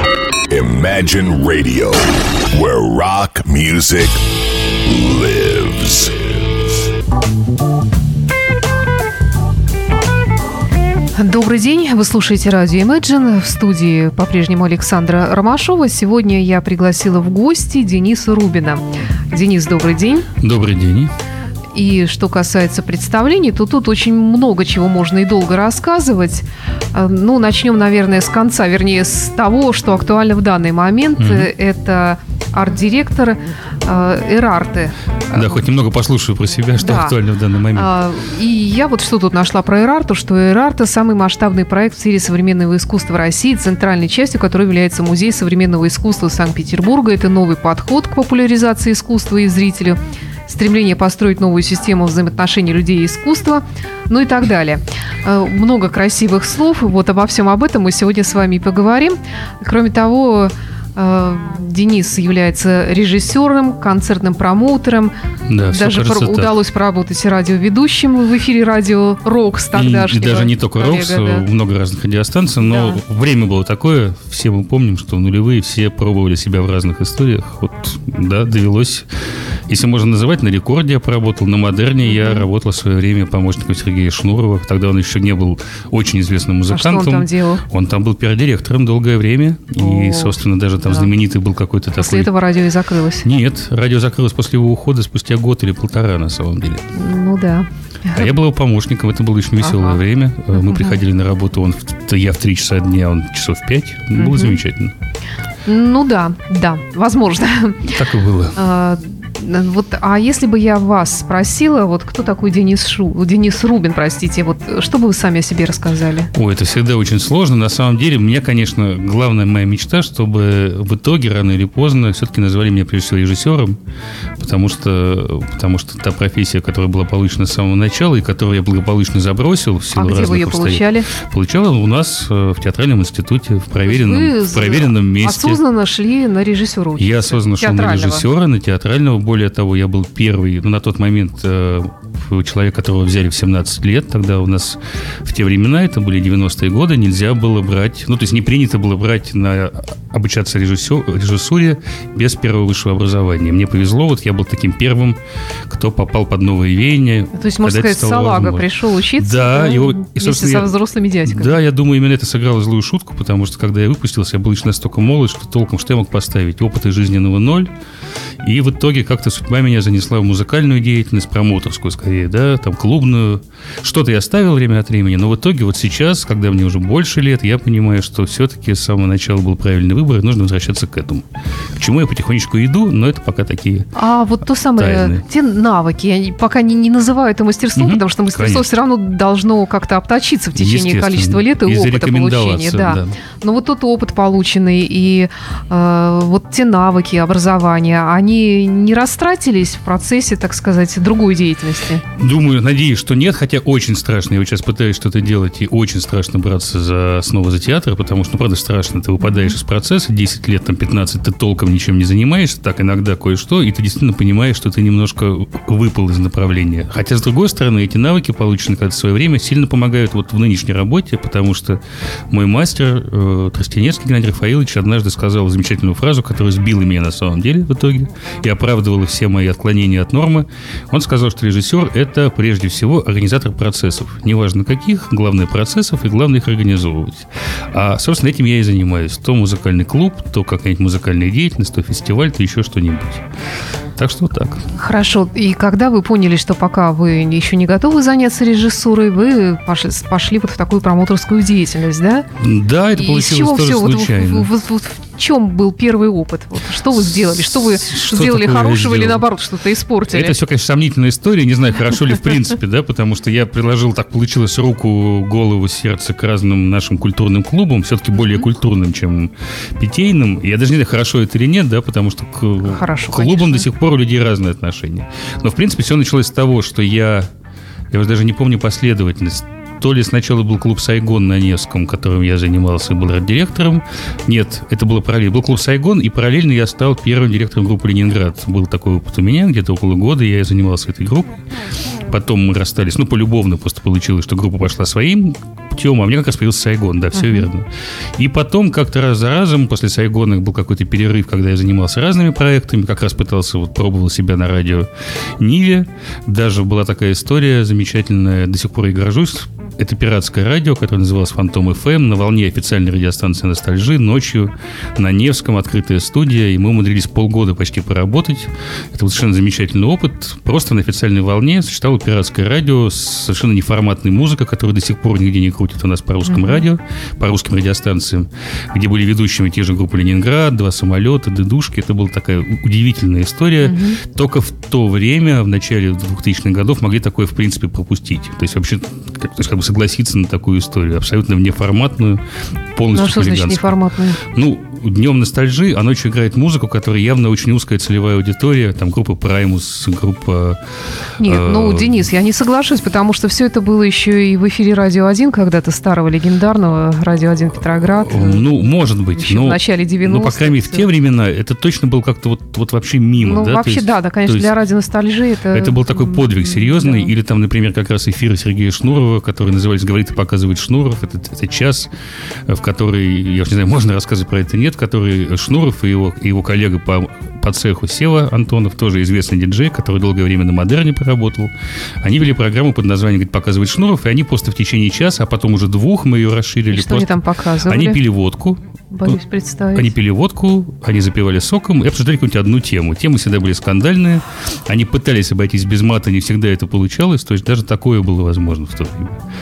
Imagine Radio, where rock music lives. Добрый день, вы слушаете радио Imagine. В студии по-прежнему Александра Ромашова. Сегодня я пригласила в гости Дениса Рубина. Денис, добрый день. Добрый день. И что касается представлений, то тут очень много чего можно и долго рассказывать. А, ну, начнем, наверное, с конца, вернее, с того, что актуально в данный момент. Mm-hmm. Это арт-директор э, Эрарты. Да, хоть немного послушаю про себя, что да. актуально в данный момент. И я вот что тут нашла про Эрарту, что Эрарта – самый масштабный проект в сфере современного искусства в России, центральной частью которой является Музей современного искусства Санкт-Петербурга. Это новый подход к популяризации искусства и зрителю стремление построить новую систему взаимоотношений людей и искусства, ну и так далее. Э, много красивых слов. Вот обо всем об этом мы сегодня с вами и поговорим. Кроме того, Денис является режиссером, концертным промоутером. Да, даже кажется, удалось поработать радиоведущим в эфире радио Рокс тогдашнего. И, и даже не только Рокс, да. много разных радиостанций, но да. время было такое, все мы помним, что в нулевые все пробовали себя в разных историях. Вот, да, довелось, если можно называть, на рекорде я поработал, на модерне mm-hmm. я работал в свое время помощником Сергея Шнурова. Тогда он еще не был очень известным музыкантом. А что он там делал? Он там был пиар-директором долгое время. О, и, собственно, даже там да. знаменитый был какой-то после такой... После этого радио и закрылось? Нет, радио закрылось после его ухода спустя год или полтора, на самом деле. Ну да. А я был его помощником, это было очень веселое ага. время. Мы uh приходили на работу, он, я в три часа дня, он часов в пять. Было замечательно. Ну да, да, возможно. Так и было. Вот, а если бы я вас спросила, вот кто такой Денис Шу, Денис Рубин, простите, вот что бы вы сами о себе рассказали? Ой, это всегда очень сложно. На самом деле, меня, конечно, главная моя мечта, чтобы в итоге рано или поздно все-таки назвали меня прежде всего режиссером, потому что, потому что та профессия, которая была получена с самого начала и которую я благополучно забросил в силу а где вы ее получали? Получала у нас э, в театральном институте, в проверенном, в проверенном месте. осознанно шли на режиссеру? Я осознанно шел на режиссера, на театрального более того, я был первый, ну, на тот момент э, человек, которого взяли в 17 лет. Тогда у нас в те времена, это были 90-е годы, нельзя было брать, ну, то есть не принято было брать на обучаться режиссер, режиссуре без первого высшего образования. Мне повезло, вот я был таким первым, кто попал под новые веяния. То есть, можно сказать, салага возможно. пришел учиться да, да, его, и, вместе со взрослыми дядьками. Да, я думаю, именно это сыграло злую шутку, потому что, когда я выпустился, я был еще настолько молод, что толком что я мог поставить? Опыта жизненного ноль. И в итоге как-то судьба меня занесла в музыкальную деятельность, промоутерскую скорее, да, там клубную. Что-то я оставил время от времени, но в итоге вот сейчас, когда мне уже больше лет, я понимаю, что все-таки с самого начала был правильный выбор, и нужно возвращаться к этому. К чему я потихонечку иду, но это пока такие А вот то самое, тайны. те навыки, я пока не, не называю это мастерством, угу, потому что мастерство конечно. все равно должно как-то обточиться в течение количества лет и, и опыта получения. Да. да. Но вот тот опыт полученный и э, вот те навыки образования, они не растратились в процессе, так сказать, другой деятельности? Думаю, надеюсь, что нет, хотя очень страшно. Я вот сейчас пытаюсь что-то делать, и очень страшно браться за снова за театр, потому что, ну, правда, страшно. Ты выпадаешь из процесса, 10 лет, там, 15, ты толком ничем не занимаешься, так иногда кое-что, и ты действительно понимаешь, что ты немножко выпал из направления. Хотя, с другой стороны, эти навыки, полученные когда в свое время, сильно помогают вот в нынешней работе, потому что мой мастер э, Тростенецкий Геннадий Рафаилович однажды сказал замечательную фразу, которая сбила меня на самом деле в итоге и оправдывала все мои отклонения от нормы. Он сказал, что режиссер – это прежде всего организатор процессов. Неважно каких, главное процессов и главное их организовывать. А, собственно, этим я и занимаюсь. То музыкальный клуб, то какая-нибудь музыкальная деятельность, то фестиваль, то еще что-нибудь. Так что так. Хорошо. И когда вы поняли, что пока вы еще не готовы заняться режиссурой, вы пошли, пошли вот в такую промоутерскую деятельность, да? Да, это получилось тоже случайно. Вот, вот, вот, в чем был первый опыт? Вот, что вы сделали? Что вы что сделали хорошего или наоборот что-то испортили? Это все, конечно, сомнительная история. Не знаю, хорошо ли в принципе, да, потому что я приложил, так получилось, руку, голову, сердце к разным нашим культурным клубам, все-таки более культурным, чем питейным. Я даже не знаю, хорошо это или нет, да, потому что к хорошо, клубам конечно. до сих пор пор у людей разные отношения. Но, в принципе, все началось с того, что я, я даже не помню последовательность, то ли сначала был клуб «Сайгон» на Невском, которым я занимался и был директором. Нет, это было параллельно. Был клуб «Сайгон», и параллельно я стал первым директором группы «Ленинград». Был такой опыт у меня, где-то около года я занимался этой группой. Потом мы расстались, ну, полюбовно просто получилось, что группа пошла своим путем, а мне как раз появился Сайгон, да, все uh-huh. верно. И потом как-то раз за разом, после Сайгона был какой-то перерыв, когда я занимался разными проектами, как раз пытался, вот пробовал себя на радио Ниве. Даже была такая история замечательная, до сих пор и горжусь, это пиратское радио, которое называлось Фантом FM, на волне официальной радиостанции Ностальжи, ночью на Невском, открытая студия, и мы умудрились полгода почти поработать. Это был совершенно замечательный опыт. Просто на официальной волне существовало пиратское радио с совершенно неформатной музыкой, которую до сих пор нигде не крутят у нас по русскому mm-hmm. радио, по русским радиостанциям, где были ведущими те же группы «Ленинград», «Два самолета», «Дедушки». Это была такая удивительная история. Mm-hmm. Только в то время, в начале 2000-х годов, могли такое, в принципе, пропустить. То есть вообще, то есть как бы согласиться на такую историю, абсолютно внеформатную, полностью Ну, а что значит неформатную? Ну, днем ностальжи, а ночью играет музыку, которая явно очень узкая целевая аудитория, там группа Праймус, группа... Нет, э, ну, Денис, я не соглашусь, потому что все это было еще и в эфире «Радио 1», когда-то старого легендарного «Радио 1 Петроград». Ну, может быть. Еще но, в начале 90-х. Ну, по крайней мере, в те времена это точно был как-то вот, вот вообще мимо, ну, да? вообще, есть, да, да, конечно, для «Радио Ностальжи» это... Это был такой подвиг серьезный, да. или там, например, как раз эфиры Сергея Шнурова, который назывались «Говорит и показывает Шнуров», это, это час, в который, я уж не знаю, можно рассказывать про это, нет, который Шнуров и его, и его коллега по, по цеху Сева Антонов, тоже известный диджей, который долгое время на Модерне поработал. Они вели программу под названием говорит, «Показывает Шнуров», и они просто в течение часа, а потом уже двух мы ее расширили. И что просто... они там показывали? Они пили водку. Боюсь представить. Они пили водку, они запивали соком и обсуждали какую-нибудь одну тему. Темы всегда были скандальные. Они пытались обойтись без мата, не всегда это получалось. То есть даже такое было возможно в то время.